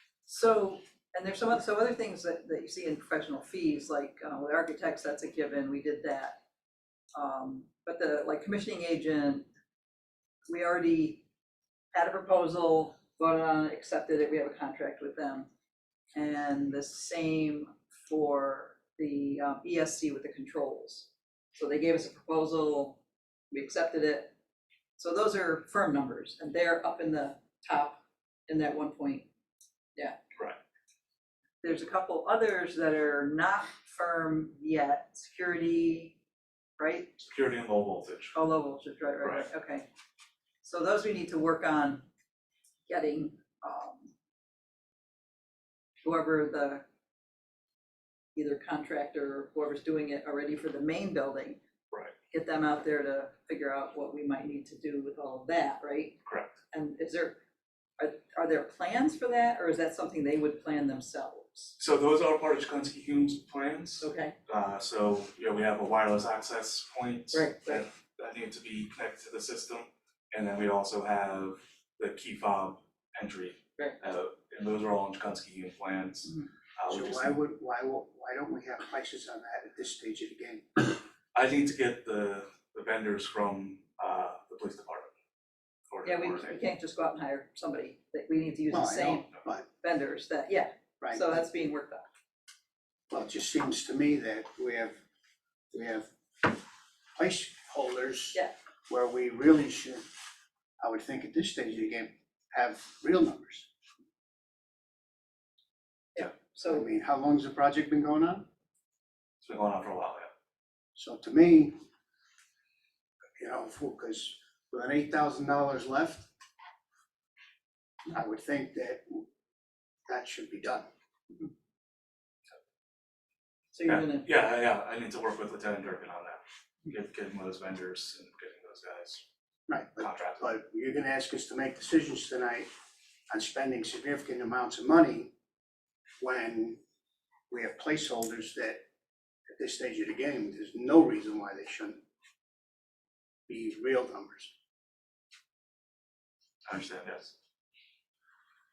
so, and there's some, oth- so other things that, that you see in professional fees, like, uh, with architects, that's a given, we did that. Um, but the, like commissioning agent, we already had a proposal, voted on it, accepted it, we have a contract with them. And the same for the um, ESC with the controls. So they gave us a proposal, we accepted it. So those are firm numbers, and they're up in the top in that one point, yeah. Right. There's a couple others that are not firm yet, security, right? Security and low voltage. Oh, low voltage, right, right, right, okay. So those we need to work on getting, um, whoever the, either contractor, or whoever's doing it already for the main building. Right. Get them out there to figure out what we might need to do with all of that, right? Correct. And is there, are, are there plans for that, or is that something they would plan themselves? So those are part of Chikunsky Hume's plans. Okay, Uh, so, you know, we have a wireless access point. Right, right. That, that need to be connected to the system. And then we also have the key fob entry. Right. Uh, and those are all in Chikunsky Hume plans. Mhm. Uh, we So just why need- would, why will, why don't we have prices on that at this stage of the game? I need to get the, the vendors from, uh, the police department. for the yeah, we, we coordinate. can't just go out and hire somebody, that we need to use Well, the I know, same But, vendors that, yeah, right. so that's being worked on. Well, it just seems to me that we have, we have placeholders. Yeah. Where we really should, I would think at this stage of the game, have real numbers. I So, mean, how long's the project been going on? It's been going on for a while, yeah. So to me, you know, because with an eight thousand dollars left, I would think that that should be done. so you're gonna, Yeah, yeah, yeah, I need to work with Lieutenant Durkin on that, get, getting those vendors and getting those guys Right. But contracted. But you're gonna ask us to make decisions tonight on spending significant amounts of money when we have placeholders that, at this stage of the game, there's no reason why they shouldn't be real numbers. I understand, yes.